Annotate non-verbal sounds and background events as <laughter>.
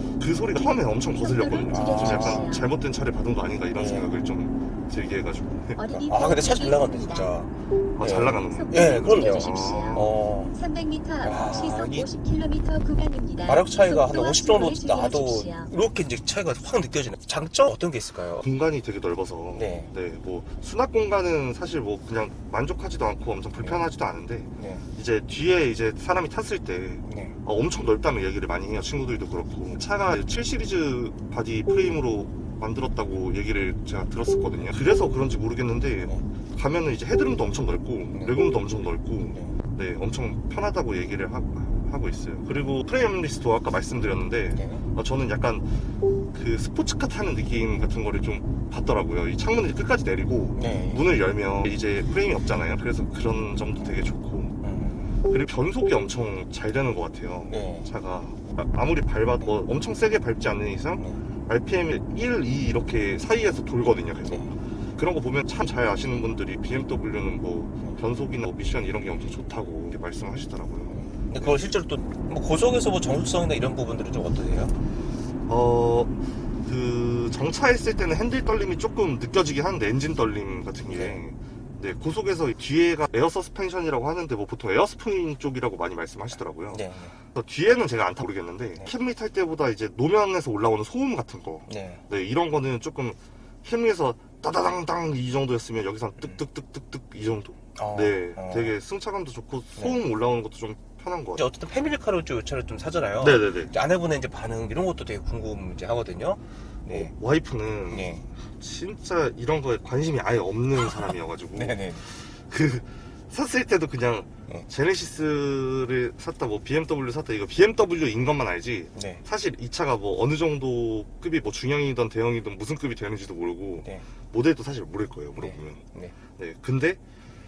그 소리가 처음에 엄청 거슬렸거든요. 아. 좀 약간 잘못된 차를 받은 거 아닌가 이런 네. 생각을 좀 들게 해가지고. 아 근데 차 잘 나간다 진짜. 아, 잘 나가는 거. 예, 그럼요. 아. 어. 300m 야, 시속 이 50km 구간입니다. 마력 차이가 한 속도와 50 정도 나도. 이렇게 이제 차이가 확 느껴지네. 장점 어떤 게 있을까요? 공간이 되게 넓어서 네. 뭐 수납 공간은 사실 뭐 그냥 만족하지도 않고 엄청 불편하지도 않은데 네. 이제 뒤에 이제 사람이 탔을 때 네. 어, 엄청 넓다는 얘기를 많이 해요 친구들도 그렇고 차가 7 시리즈 바디 프레임으로 만들었다고 얘기를 제가 들었었거든요 그래서 그런지 모르겠는데 네. 가면은 이제 헤드룸도 엄청 넓고 레그룸도 엄청 넓고 네. 네 엄청 편하다고 얘기를 하, 하고 있어요. 그리고 프레임 리스트 아까 말씀드렸는데 네. 어, 저는 약간 그 스포츠카 타는 느낌 같은 거를 좀 받더라고요. 이 창문을 끝까지 내리고 네. 문을 열면 이제 프레임이 없잖아요. 그래서 그런 점도 되게 좋고 음, 그리고 변속이 엄청 잘 되는 것 같아요. 네. 차가 아- 아무리 밟아도 뭐 엄청 세게 밟지 않는 이상 네. RPM이 1, 2 이렇게 사이에서 돌거든요. 계속 네. 그런 거 보면 참 잘 아시는 분들이 BMW는 뭐 변속이나 뭐 미션 이런 게 엄청 좋다고 이렇게 말씀하시더라고요. 근데 그걸 실제로 또 뭐 고속에서 뭐 정숙성이나 이런 부분들은 좀 어떠세요? 어, 그 정차했을 때는 핸들 떨림이 조금 느껴지긴 하는데 엔진 떨림 같은 게 네. 네, 고속에서 뒤에가 에어 서스펜션이라고 하는데 뭐 보통 에어 스프링 쪽이라고 많이 말씀하시더라고요. 네. 그래서 뒤에는 제가 안 타고 모르겠는데 네. 캠리 탈 때보다 이제 노면에서 올라오는 소음 같은 거 네. 네, 이런 거는 조금 캠리에서 따다당당 이 정도였으면 여기서 뜩뜩뜩뜩뜩 이 정도. 어, 네, 어. 되게 승차감도 좋고 소음 올라오는 것도 좀 편한 것 이제 같아요. 어쨌든 패밀리카로 좀 차를 좀 사잖아요. 네네네. 이제 아내분의 이제 반응 이런 것도 되게 궁금 이제 하거든요. 네. 와이프는 네. 진짜 이런 거에 관심이 아예 없는 <laughs> 사람이어가지고 네네. 그 샀을 때도 그냥 네. 제네시스를 샀다 뭐 BMW 샀다 이거 BMW인 것만 알지 네. 사실 이 차가 뭐 어느 정도 급이 뭐 중형이든 대형이든 무슨 급이 되는지도 모르고 네. 모델도 사실 모를 거예요 물어보면 네. 네 근데